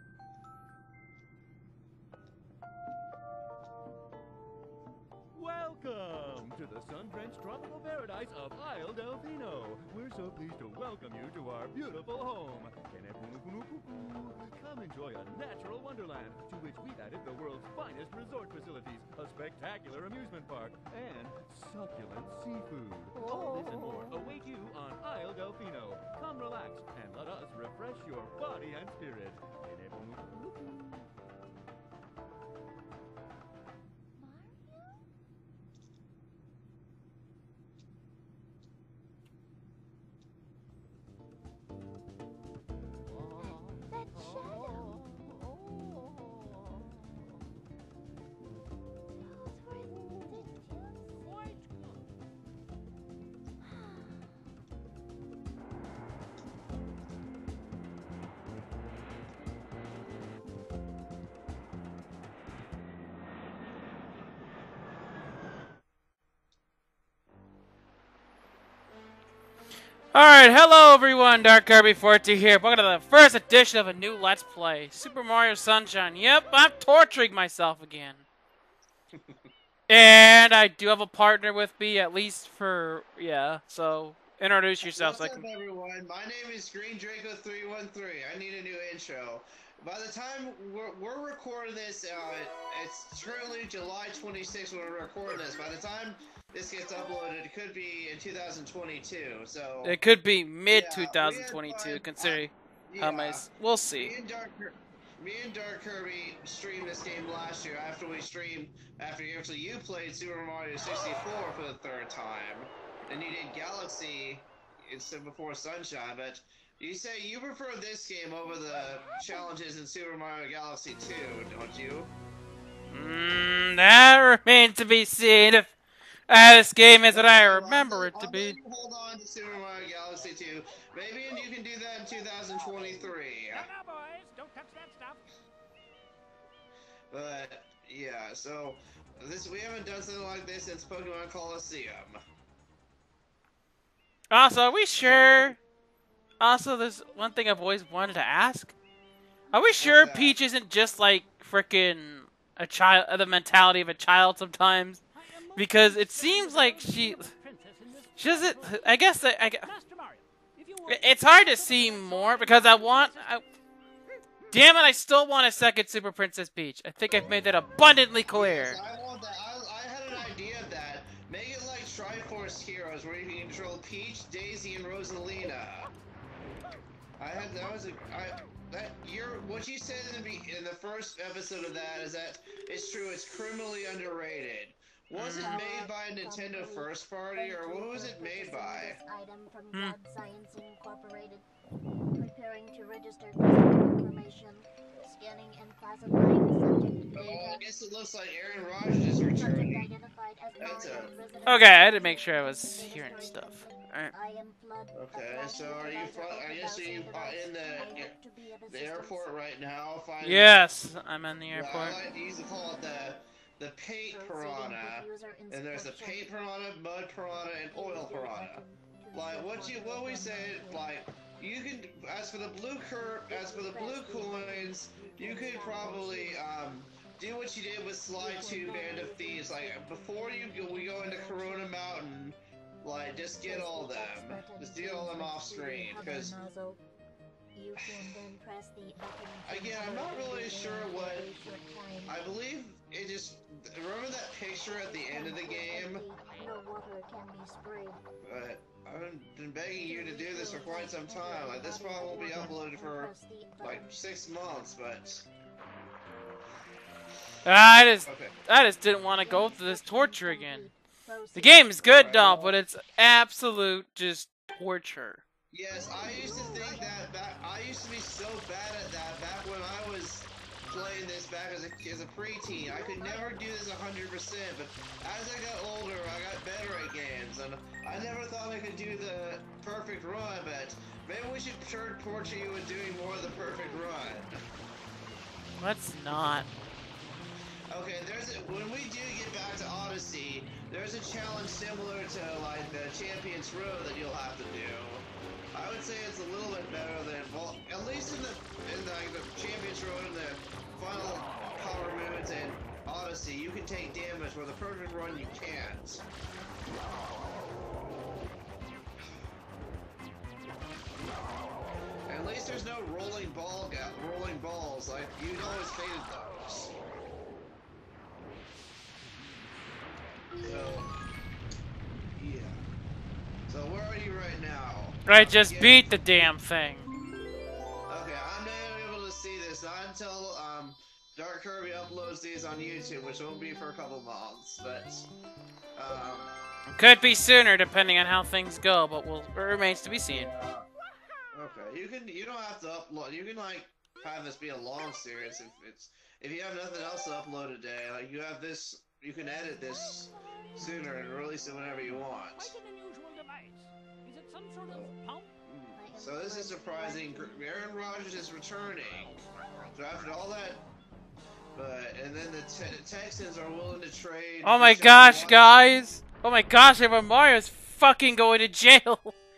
Welcome to the sun-drenched tropical paradise of Isle Delfino. We're so pleased to welcome you to our beautiful home. Come enjoy a natural wonderland to which we've added the world's finest resort facilities, a spectacular amusement park, and succulent seafood. All this and more your body and spirit. Alright, hello everyone, Dark Kirby 14 here. Welcome to the first edition of a new Let's Play, Super Mario Sunshine. Yep, I'm torturing myself again. and I do have a partner with me, at least for, yeah, so introduce yourself. What's so up, can... everyone? My name is Green Draco 313. I need a new intro. By the time we're, we're recording this, uh, it's currently July 26th when we're recording this. By the time this gets uploaded, it could be in 2022. So It could be mid Yeah, we had 2022, fun. considering yeah. how my. We'll Me see. and Dark, me and Dark Kirby streamed this game last year after we streamed after actually you played Super Mario 64 for the third time, and you did Galaxy instead before Sunshine. But you say you prefer this game over the challenges in Super Mario Galaxy 2, don't you? Mm, that remains to be seen if uh, this game is what I remember it to be. hold on to Super Mario Galaxy 2. Maybe and you can do that in 2023. Now, now, boys, don't touch that stuff. But yeah, so this we haven't done something like this since Pokemon Colosseum. Also, are we sure? Also, there's one thing I've always wanted to ask. Are we sure that? Peach isn't just like freaking a child, uh, the mentality of a child sometimes? Because it seems like she, she doesn't. I guess that I, gue- Master Mario, if you will, it's hard to see more because I want. I, damn it! I still want a second Super Princess Peach. I think I've made that abundantly clear. Yes, I want that. I, I had an idea of that. Make it like Triforce Heroes, where you can control Peach, Daisy, and Rosalina. I had that was a I that you're what you said in the in the first episode of that is that it's true. It's criminally underrated. Was it made by Nintendo first party, or what was it made by? Item from Hmm. Gadd Science Incorporated. Preparing to register information. Scanning and classifying subject Oh, I guess it looks like Aaron Rodgers is returning. identified as That's Mario a- resident. Okay, I had to make sure I was hearing stuff. Alright. I am FLUDD. Okay, so are you supervisor fro- I guess you Bowser are device. in the- I hope to be of The airport right now. Yes, I'm in the Yeah, airport. I like to use call it the the paint Proceeding piranha. And there's the paint piranha, mud piranha, and oil piranha. Like what you what we said, like you can as for the blue cur as for the blue coins, you could probably um do what you did with Sly 2 Band of Thieves. Like before you go, we go into Corona Mountain, like just get all them, just get all them off screen because You can then press the Again, I'm not really sure what- for a short time. I believe it just remember that picture at the end of the game. No water can be sprayed. But I've been begging you to do this for quite some time. Like this probably won't be uploaded for like six months, but ah, I just, okay. I just didn't want to go through this torture again. The game is good, though, but it's absolute just torture. Yes, I used to think that back. I used to be so bad at that back when I was playing this back as a as a preteen. I could never do this 100%, but as I got older, I got better at I never thought I could do the perfect run. But maybe we should turn torture you into doing more of the perfect run. Let's not. Okay, there's a, when we do get back to Odyssey, there's a challenge similar to like the Champions Road that you'll have to do. I would say it's a little bit better than well, at least in the in the, like, the Champions Road and the final power moves and Odyssey, you can take damage. Where the perfect run, you can't. At least there's no rolling ball gap, rolling balls. Like you always hated those. So, yeah. So where are you right now? I just beat the damn thing. Kirby uploads these on YouTube, which won't be for a couple months. But um, Could be sooner, depending on how things go, but will it remains to be seen. okay, you can you don't have to upload. You can like have this be a long series if it's if you have nothing else to upload today. Like you have this, you can edit this sooner and release it whenever you want. Quite an unusual device. Is it some sort of pump? So this is surprising. Aaron Rodgers is returning. So after all that, but and then the te- Texans are willing to trade. Oh my gosh, guys! Oh my gosh, everyone, Mario's fucking going to jail.